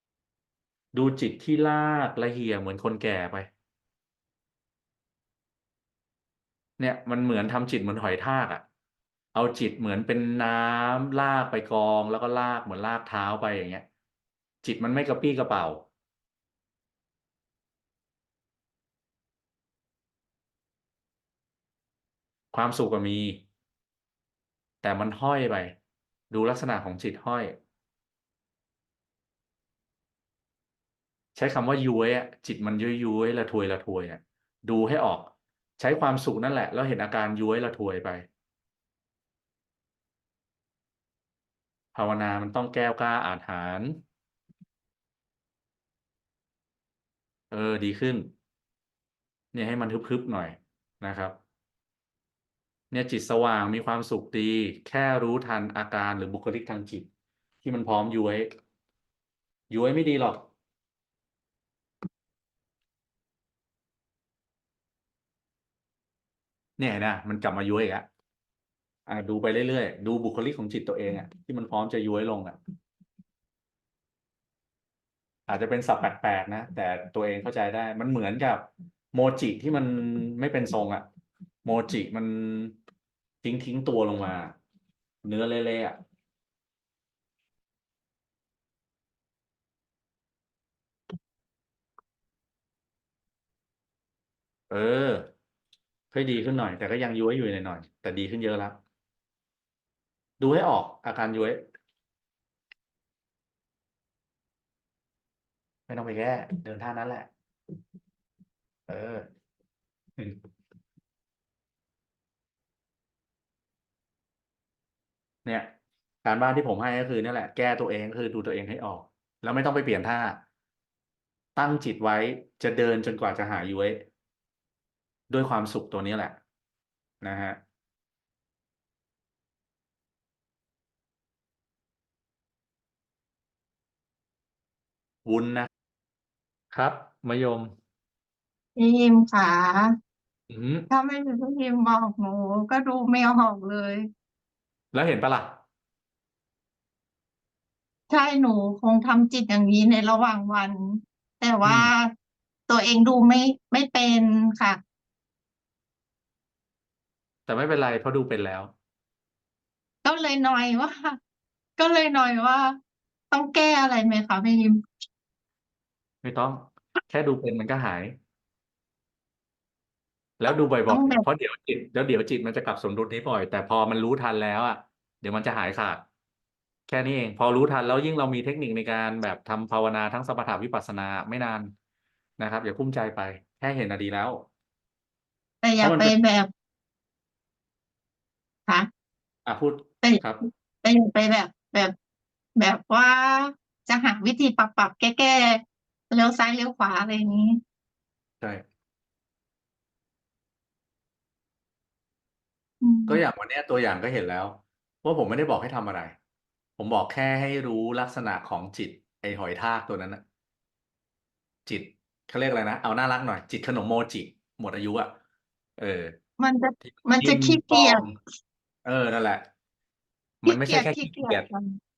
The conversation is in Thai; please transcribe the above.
ดูจิตที่ลากละเหี่ยเหมือนคนแก่ไป เนี่ยมันเหมือนทำจิตเหมือนหอยทากอะเอาจิตเหมือนเป็นน้ำลากไปกองแล้วก็ลากเหมือนลากเท้าไปอย่างเงี้ย จิตมันไม่กระปี้กระเป๋าความสุขก็มี แต่มันห้อยไป ดูลักษณะของจิตห้อย ใช้คำว่าย้วยอะจิตมันย้วยย้วยละทวยละทวยอะดูให้ออก ใช้ความสุขนั่นแหละ แล้วเห็นอาการย้วยละทวยไป ภาวนามันต้องแก้วกล้าอาถรรเออดีขึ้น เนี่ยให้มันฮึบๆหน่อยนะครับ เนี่ยจิตสว่างมีความสุขดี แค่รู้ทันอาการหรือบุคลิกทางจิต ที่มันพร้อมย้วยย้วยไม่ดีหรอก เนี่ยนะมันกลับมาย้วยอีกอะอะดูไปเรื่อยๆ ดูบุคลิกของจิตตัวเองอะที่มันพร้อมจะย้วยลงอะอาจจะเป็นศัพท์แปลกๆนะ แต่ตัวเองเข้าใจได้ มันเหมือนกับโมจิที่มันไม่เป็นทรงอะโมจิมันทิ้งทิ้งตัวลงมา เนื้อเละๆอะเออ ค่อยดีขึ้นหน่อย แต่ก็ยังย้วยอยู่หน่อยๆแต่ดีขึ้นเยอะแล้ว ดูให้ออกอาการย้วย ไม่ต้องไปแก้เดินท่านั้นแหละ เออเนี่ยการบ้านที่ผมให้ก็คือเนี่ยแหละ แก้ตัวเองคือดูตัวเองให้ออก แล้วไม่ต้องไปเปลี่ยนท่า ตั้งจิตไว้จะเดินจนกว่าจะหายย้วย ด้วยความสุขตัวนี้แหละ นะฮะวุ้นนะครับมะยมพี่ยิมค่ะอือหือถ้าไม่มีพี่ยิมบอกหนูก็ดูไม่ออกเลย แล้วเห็นปะล่ะ ใช่หนูคงทำจิตอย่างนี้ในระหว่างวัน แต่ว่าตัวเองดูไม่ไม่เป็นค่ะ แต่ไม่เป็นไรเพราะดูเป็นแล้ว ก็เลยหน่อยว่า ก็เลยหน่อยว่า ต้องแก้อะไรไหมคะพี่ยิมไม่ต้อง แค่ดูเป็นมันก็หาย แล้วดูบ่อยต้องแบบๆเพราะเดี๋ยวจิตเดี๋ยวเดี๋ยวจิตมันจะกลับสมดุลนี้บ่อย แต่พอมันรู้ทันแล้วอะเดี๋ยวมันจะหายขาด แค่นี้เอง พอรู้ทันแล้วยิ่งเรามีเทคนิคในการแบบทำภาวนาทั้งสมถะวิปัสสนาไม่นานนะครับ อย่าพุ่มใจไป แค่เห็นอะดีแล้ว แต่อย่าเพราะมันไปเป็น แบบ ค่ะอะพูดแต่ครับแต่อย่าไปแบบแบบแบบว่าจะหาวิธีปรับปรับแก้แก้เลี้ยวซ้ายเลี้ยวขวาอะไรอย่างนี้ ใช่ อืมก็อย่างวันเนี้ยตัวอย่างก็เห็นแล้ว ว่าผมไม่ได้บอกให้ทำอะไร ผมบอกแค่ให้รู้ลักษณะของจิต ไอหอยทากตัวนั้นนะจิตเขาเรียกอะไรนะ เอาน่ารักหน่อย จิตขนมโมจิ หมดอายุอะเออมันจะที่มันจะยิ้ขี้เกียจปลอม เออนั่นแหละ มัขี้นไม่เกีใช่ยจแค่ขี้ขี้เกียเกียจจกัน